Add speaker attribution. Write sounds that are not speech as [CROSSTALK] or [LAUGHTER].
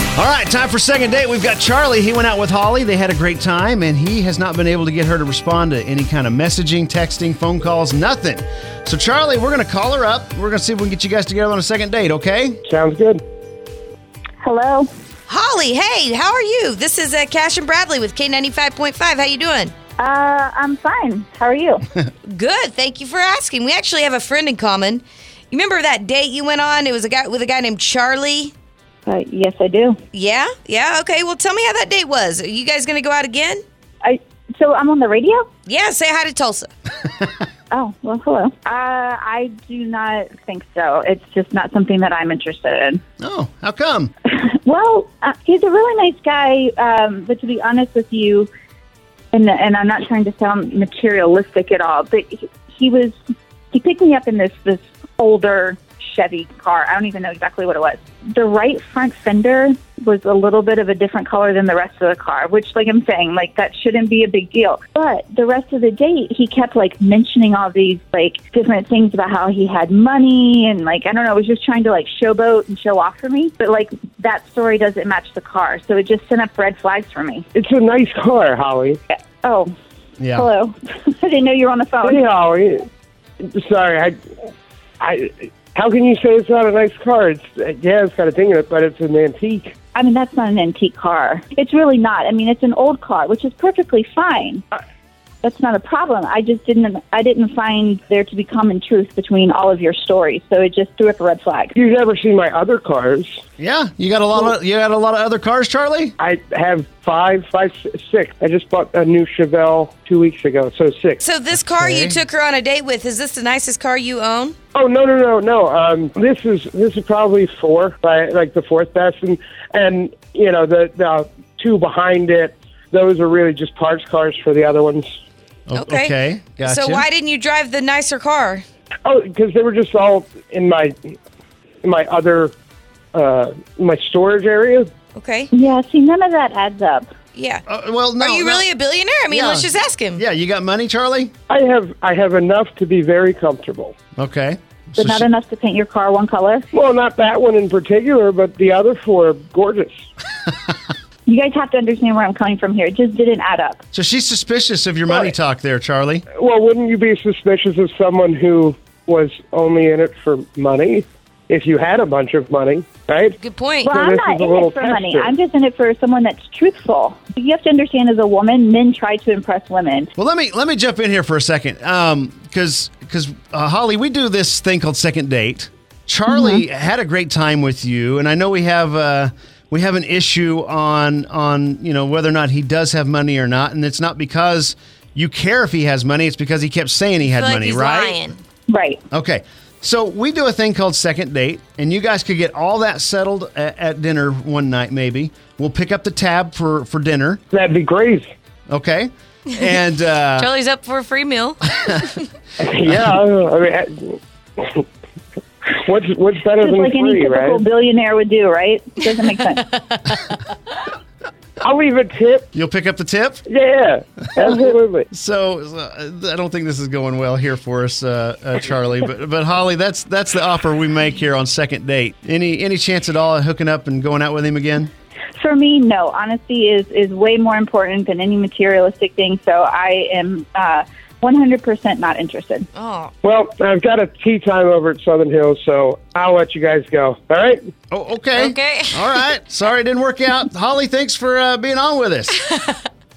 Speaker 1: All right, time for second date. We've got Charlie. He went out with Holly. They had a great time, and he has not been able to get her to respond to any kind of messaging, texting, phone calls, nothing. So, Charlie, we're going to call her up. We're going to see if we can get you guys together on a second date, okay?
Speaker 2: Sounds good.
Speaker 3: Hello.
Speaker 4: Holly, hey, how are you? This is uh, Cash and Bradley with K95.5. How you doing?
Speaker 3: Uh, I'm fine. How are you?
Speaker 4: Good. Thank you for asking. We actually have a friend in common. You remember that date you went on? It was a guy with a guy named Charlie.
Speaker 3: [LAUGHS] uh, yes, I do.
Speaker 4: Yeah, yeah. Okay. Well, tell me how that date was. Are you guys gonna go out again?
Speaker 3: I so I'm on the radio.
Speaker 4: Yeah. Say hi to Tulsa.
Speaker 3: Oh well, hello. Uh, I do not think so. It's just not something that I'm interested in.
Speaker 1: Oh, how come?
Speaker 3: Well, uh, he's a really nice guy, um, but to be honest with you, and and I'm not trying to sound materialistic at all, but he, he was he picked me up in this this older Chevy car. I don't even know exactly what it was. The right front fender was a little bit of a different color than the rest of the car, which, like I'm saying, like that shouldn't be a big deal. But the rest of the date, he kept like mentioning all these like different things about how he had money and like I don't know, was just trying to like showboat and show off for me. But like that story doesn't match the car, so it just sent up red flags for me.
Speaker 2: It's a nice car, Holly.
Speaker 3: Oh,
Speaker 1: Yeah.
Speaker 3: hello. [LAUGHS] I didn't know you were on the phone.
Speaker 2: Hey, Holly. Sorry, I, I. How can you say it's not a nice car? It's yeah, it's got a thing in it, but it's an antique.
Speaker 3: I mean, that's not an antique car. It's really not. I mean, it's an old car, which is perfectly fine. That's not a problem. I just didn't. I didn't find there to be common truth between all of your stories, so it just threw up a red flag.
Speaker 2: You've never seen my other cars.
Speaker 1: Yeah, you got a lot of you got a lot of other cars, Charlie.
Speaker 2: I have five, five, six. I just bought a new Chevelle two weeks ago, so six.
Speaker 4: So this car
Speaker 1: Okay.
Speaker 4: you took her on a date with is this the nicest car you own?
Speaker 2: Oh no no no no! Um, this is this is probably four, like like the fourth best, and and you know the the two behind it, those are really just parts cars for the other ones.
Speaker 1: O- Okay. Gotcha.
Speaker 4: So why didn't you drive the nicer car?
Speaker 2: Oh, because they were just all in my in my other uh, my storage area.
Speaker 4: Okay.
Speaker 3: Yeah. See, none of that adds up.
Speaker 4: Yeah.
Speaker 1: Uh, well, no.
Speaker 4: Are you
Speaker 1: no.
Speaker 4: really a billionaire? I mean,
Speaker 1: Yeah.
Speaker 4: let's just ask him.
Speaker 1: Yeah, you got money, Charlie.
Speaker 2: I have I have enough to be very comfortable.
Speaker 1: Okay.
Speaker 3: But
Speaker 1: So
Speaker 3: not
Speaker 1: she-
Speaker 3: enough to paint your car one color.
Speaker 2: Well, not that one in particular, but the other four are gorgeous.
Speaker 3: You guys have to understand where I'm coming from here. It just didn't add up.
Speaker 1: so she's suspicious of your money talk, there, Charlie.
Speaker 2: Well, wouldn't you be suspicious of someone who was only in it for money? If you had a bunch of money, right?
Speaker 4: Good point.
Speaker 3: Well,
Speaker 2: So
Speaker 3: I'm
Speaker 2: this
Speaker 3: not
Speaker 2: is a
Speaker 3: in
Speaker 2: little
Speaker 3: it for money.
Speaker 2: tester.
Speaker 3: I'm just in it for someone that's truthful. You have to understand, as a woman, men try to impress women.
Speaker 1: Well, let me let me jump in here for a second, because because uh, Holly, we do this thing called second date. Charlie
Speaker 4: Mm-hmm.
Speaker 1: had a great time with you, and I know we have uh, we have an issue on on you know whether or not he does have money or not, and it's not because you care if he has money; it's because he kept saying he had
Speaker 4: I feel like
Speaker 1: money,
Speaker 4: he's
Speaker 1: right?
Speaker 4: lying.
Speaker 3: Right.
Speaker 1: Okay. So we do a thing called second date, and you guys could get all that settled at, at dinner one night, maybe. We'll pick up the tab for for dinner,
Speaker 2: That'd be great.
Speaker 1: okay? And
Speaker 4: [LAUGHS]
Speaker 1: uh,
Speaker 4: Charlie's up for a free meal.
Speaker 2: Yeah, Uh, I mean, I- [LAUGHS] what's what's better
Speaker 3: Just
Speaker 2: than
Speaker 3: like any
Speaker 2: free,
Speaker 3: typical
Speaker 2: right?
Speaker 3: billionaire would do, right? Doesn't make sense.
Speaker 2: I'll leave a tip.
Speaker 1: you'll pick up the tip.
Speaker 3: [LAUGHS]
Speaker 2: Yeah, absolutely.
Speaker 1: So uh, I don't think this is going well here for us, uh, uh, Charlie. But but Holly, that's that's the offer we make here on second date. Any any chance at all of hooking up and going out with him again?
Speaker 3: For me, no. Honesty is is way more important than any materialistic thing. So I am uh, 100% not interested.
Speaker 4: [LAUGHS] Oh,
Speaker 2: Well, I've got a tea time over at Southern Hills, so I'll let you guys go. All right?
Speaker 1: Oh, okay.
Speaker 4: Okay.
Speaker 1: All right. Sorry it didn't work out. Holly, thanks for uh, being on with us.